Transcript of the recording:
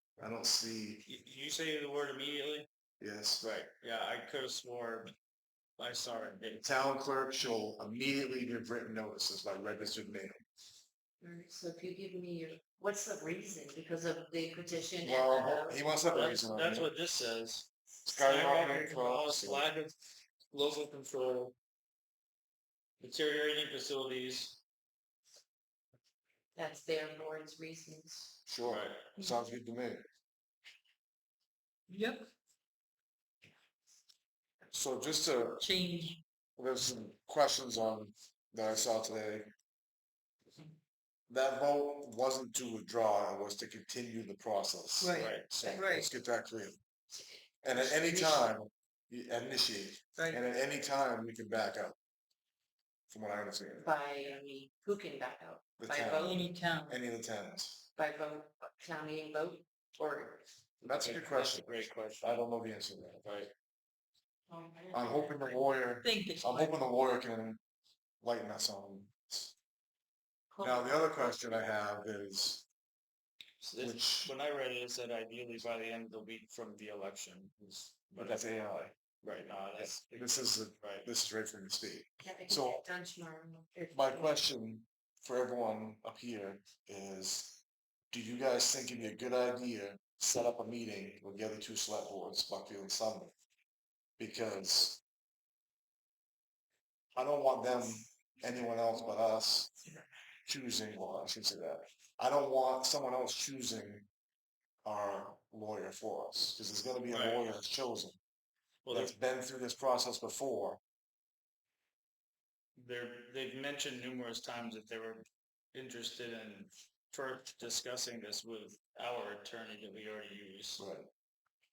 I don't see. You, you say the word immediately? Yes. Right. Yeah, I could have swore I saw it. The It- town clerk shall immediately give written notices by registered mail. Alright, so if you give me your, what's the reason? Because of the petition and Well, the. he wants that That's, reason on that's it. what this says. Skyrocketing Skyrocketing costs, costs. lack of local control, deteriorating facilities. That's their board's reasons. Sure, Right. sounds good to me. Yep, So just to, change, there's some questions on that I saw today. That vote wasn't to withdraw, it was to continue the process. Right. So Right. let's get that clear. And at any time, you initiate, right? and at any time, you can back out. From what I understand, By, I mean, who can back out? the by town, vote? Any town, any of the towns. By vote, town meeting vote, or? That's a good question. Great question. I don't know the answer to that. Right. I'm hoping the lawyer, think it's. I'm hoping the lawyer can lighten us on. Now, the other question I have is, So this- which, When I read it, it said ideally by the end of the week from the election. is- but that's AI. Right, no, that's. This is, the- Right. this is right from the state. Yeah, I can So- get it Done tomorrow. if- My question for everyone up here is, do you guys think it'd be a good idea, to set up a meeting with the other two select boards, Buckfield and Sumner? Because I don't want them, anyone else but us choosing, well, I should say that. I don't want someone else choosing our lawyer for us, because there's gonna be a Right. lawyer that's chosen, Well, that's there's, been through this process before. they're, they've mentioned numerous times that they were interested in first discussing this with our attorney that we already use. Right.